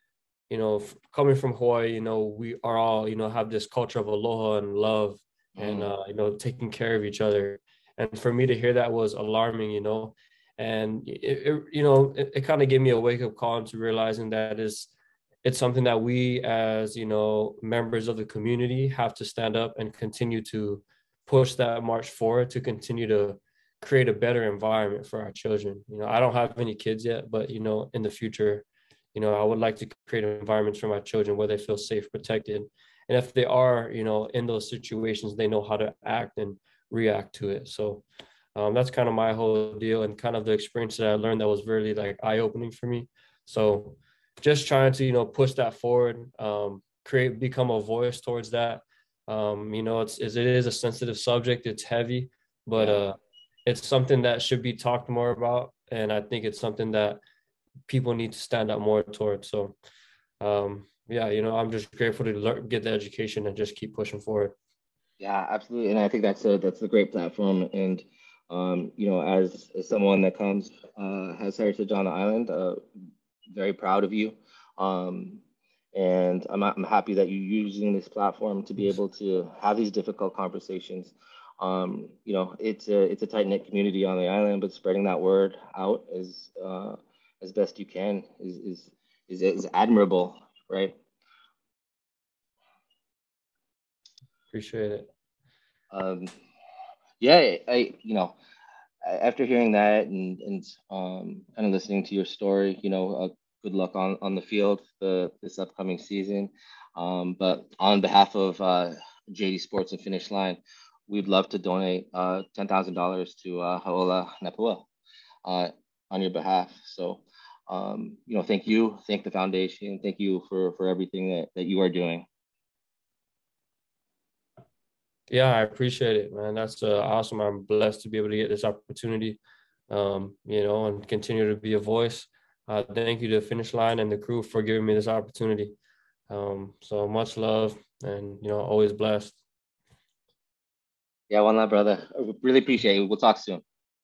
you know, coming from Hawaii, you know, we are all, you know, have this culture of aloha and love and, mm. uh, you know, taking care of each other. And for me to hear that was alarming, you know, and it, it you know, it, it kind of gave me a wake up call into realizing that is, it's something that we as, you know, members of the community have to stand up and continue to push that march forward to continue to create a better environment for our children. You know, I don't have any kids yet, but, you know, in the future, you know i would like to create environments for my children where they feel safe protected. And if they are you know in those situations they know how to act and react to it. So um, that's kind of my whole deal and kind of the experience that i learned that was really like eye-opening for me. So just trying to you know push that forward um, create become a voice towards that. Um, you know it's, it is a sensitive subject. It's heavy but uh, it's something that should be talked more about. And i think it's something that people need to stand up more towards. So, um, yeah, you know, I'm just grateful to learn, get the education and just keep pushing forward. Yeah, absolutely, and I think that's a that's a great platform. And um, you know, as, as someone that comes uh, has heritage on the island, uh, very proud of you. Um, and I'm I'm happy that you're using this platform to be able to have these difficult conversations. Um, you know, it's a it's a tight knit community on the island, but spreading that word out is uh, as best you can is is is, is admirable, right? Appreciate it. Um, yeah, I you know after hearing that and and um, kind of listening to your story, you know, uh, good luck on on the field the this upcoming season. Um, but on behalf of uh, JD Sports and Finish Line, we'd love to donate uh, ten thousand dollars to uh, Ho'ola Napua uh, on your behalf. So um, you know, thank you, thank the foundation, thank you for for everything that that you are doing. Yeah, I appreciate it, man. That's uh, awesome. I'm blessed to be able to get this opportunity, um, you know, and continue to be a voice. Uh, thank you to Finish Line and the crew for giving me this opportunity. Um, so much love, and you know, always blessed. Yeah, one love, brother. Really appreciate it. We'll talk soon.